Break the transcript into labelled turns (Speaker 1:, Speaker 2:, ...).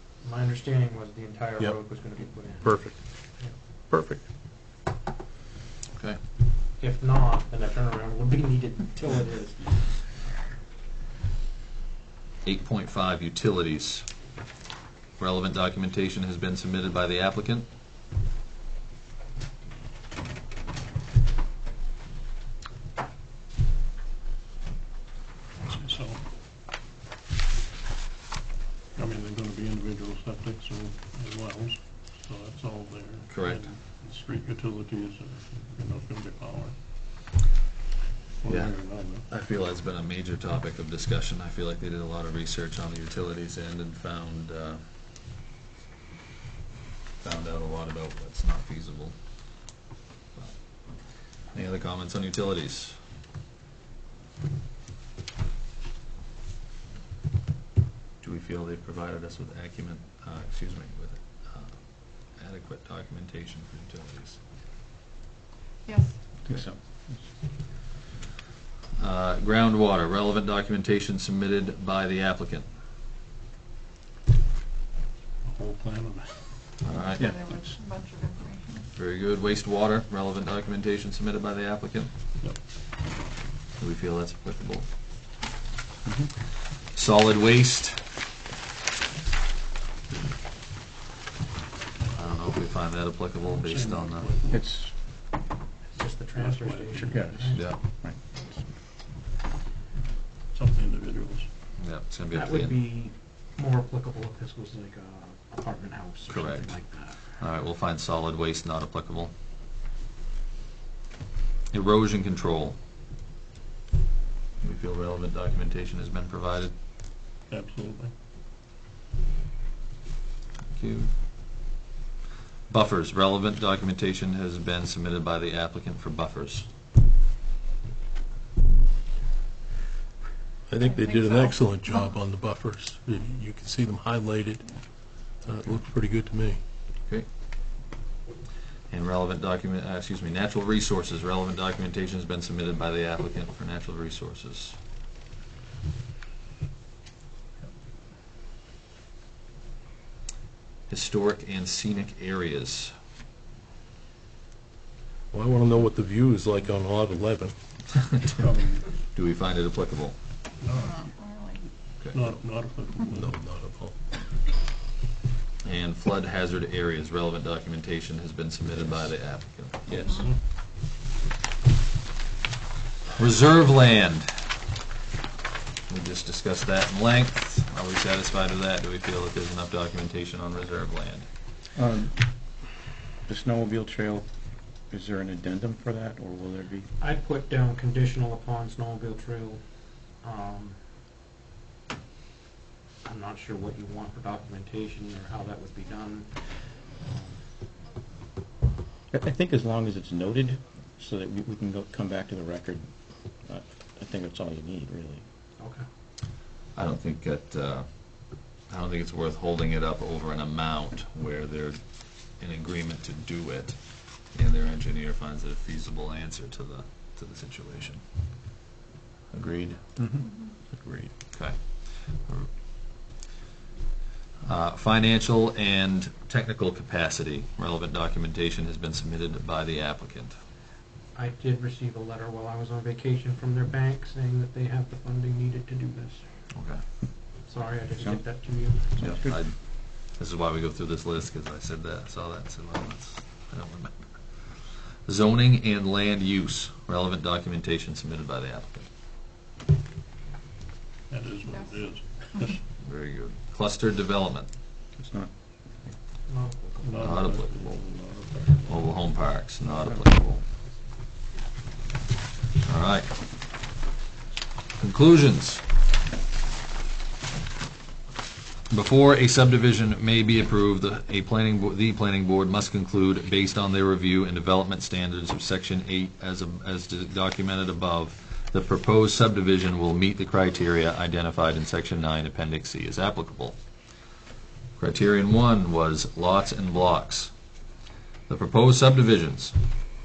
Speaker 1: My understanding was the entire
Speaker 2: Yep.
Speaker 1: road was gonna be put in.
Speaker 2: Perfect. Perfect.
Speaker 3: Okay.
Speaker 1: If not, then a turnaround would be needed until it is.
Speaker 3: Eight point five, utilities. Relevant documentation has been submitted by the applicant.
Speaker 4: So, I mean, they're gonna be individual septics and and wells, so that's all there.
Speaker 3: Correct.
Speaker 4: And the Street utilities, are you know, it's gonna be power. One way
Speaker 3: Yeah.
Speaker 4: or another.
Speaker 3: I feel that's been a major topic of discussion. I feel like they did a lot of research on the utilities end and found, uh, found out a lot about what's not feasible. Any other comments on utilities? Do we feel they've provided us with acumen, uh, excuse me, with, uh, adequate documentation for utilities?
Speaker 5: Yes.
Speaker 3: Uh, Groundwater, relevant documentation submitted by the applicant.
Speaker 4: The whole plan of it.
Speaker 3: All right,
Speaker 5: There was a bunch of information.
Speaker 3: very good. Wastewater, relevant documentation submitted by the applicant.
Speaker 4: Yep.
Speaker 3: Do we feel that's applicable? Solid waste. I don't know if we find that applicable based on the,
Speaker 6: It's,
Speaker 1: It's just the transfer station.
Speaker 6: yeah, it's-
Speaker 3: yeah,
Speaker 4: It's up to individuals.
Speaker 3: yeah, it's gonna be up
Speaker 1: That
Speaker 3: to
Speaker 1: would
Speaker 3: the.
Speaker 1: be more applicable if this was like a apartment house or something
Speaker 3: Correct.
Speaker 1: like that.
Speaker 3: All right, we'll find solid waste not applicable. Erosion control. Do we feel relevant documentation has been provided?
Speaker 4: Absolutely.
Speaker 3: Thank you. Buffers, relevant documentation has been submitted by the applicant for buffers.
Speaker 2: I think they
Speaker 5: I think
Speaker 2: did an
Speaker 5: so.
Speaker 2: excellent job on the buffers. You you can see them highlighted. Uh, It looked pretty good to me.
Speaker 3: And relevant document, uh, excuse me, natural resources, relevant documentation has been submitted by the applicant for natural resources. Historic and scenic areas.
Speaker 2: Well, I want to know what the view is like on lot 11.
Speaker 4: Probably
Speaker 3: Do we find it applicable?
Speaker 5: Not really.
Speaker 3: Okay.
Speaker 4: Not, not applicable.
Speaker 2: No, not at all.
Speaker 3: And flood hazard areas, relevant documentation has been submitted by the applicant.
Speaker 2: Yes.
Speaker 3: Reserve land. We just discussed that in length. Are we satisfied with that? Do we feel that there's enough documentation on reserve land?
Speaker 6: um, the snowmobile trail, is there an addendum for that, or will there be?
Speaker 1: I put down conditional upon snowmobile trail. um, I'm not sure what you want for documentation or how that would be done.
Speaker 6: I, I think as long as it's noted, so that we, we can go, come back to the record, I, I think that's all you need, really.
Speaker 1: Okay.
Speaker 3: I don't think that, uh, I don't think it's worth holding it up over an amount where they're in agreement to do it, and their engineer finds it a feasible answer to the, to the situation. Agreed? Agreed. Okay. Uh, Financial and technical capacity, relevant documentation has been submitted by the applicant.
Speaker 1: I did receive a letter while I was on vacation from their bank saying that they have the funding needed to do this.
Speaker 3: Okay.
Speaker 1: Sorry, I just
Speaker 6: Yeah.
Speaker 1: did that to you.
Speaker 3: Yeah, I, this is why we go through this list, because I said that, saw that, said, well, that's, I don't remember. Zoning and land use, relevant documentation submitted by the applicant.
Speaker 4: That is what it is.
Speaker 3: Very good. Cluster development,
Speaker 6: It's not,
Speaker 1: Well,
Speaker 3: Not applicable.
Speaker 4: Not applicable.
Speaker 3: mobile home parks, not applicable. All right. Conclusions. Before a subdivision may be approved, the- a planning, bo- the planning board must conclude, based on their review and development standards of section eight as, ab- as documented above, the proposed subdivision will meet the criteria identified in section nine, appendix C as applicable. Criterion one was lots and blocks. The proposed subdivisions,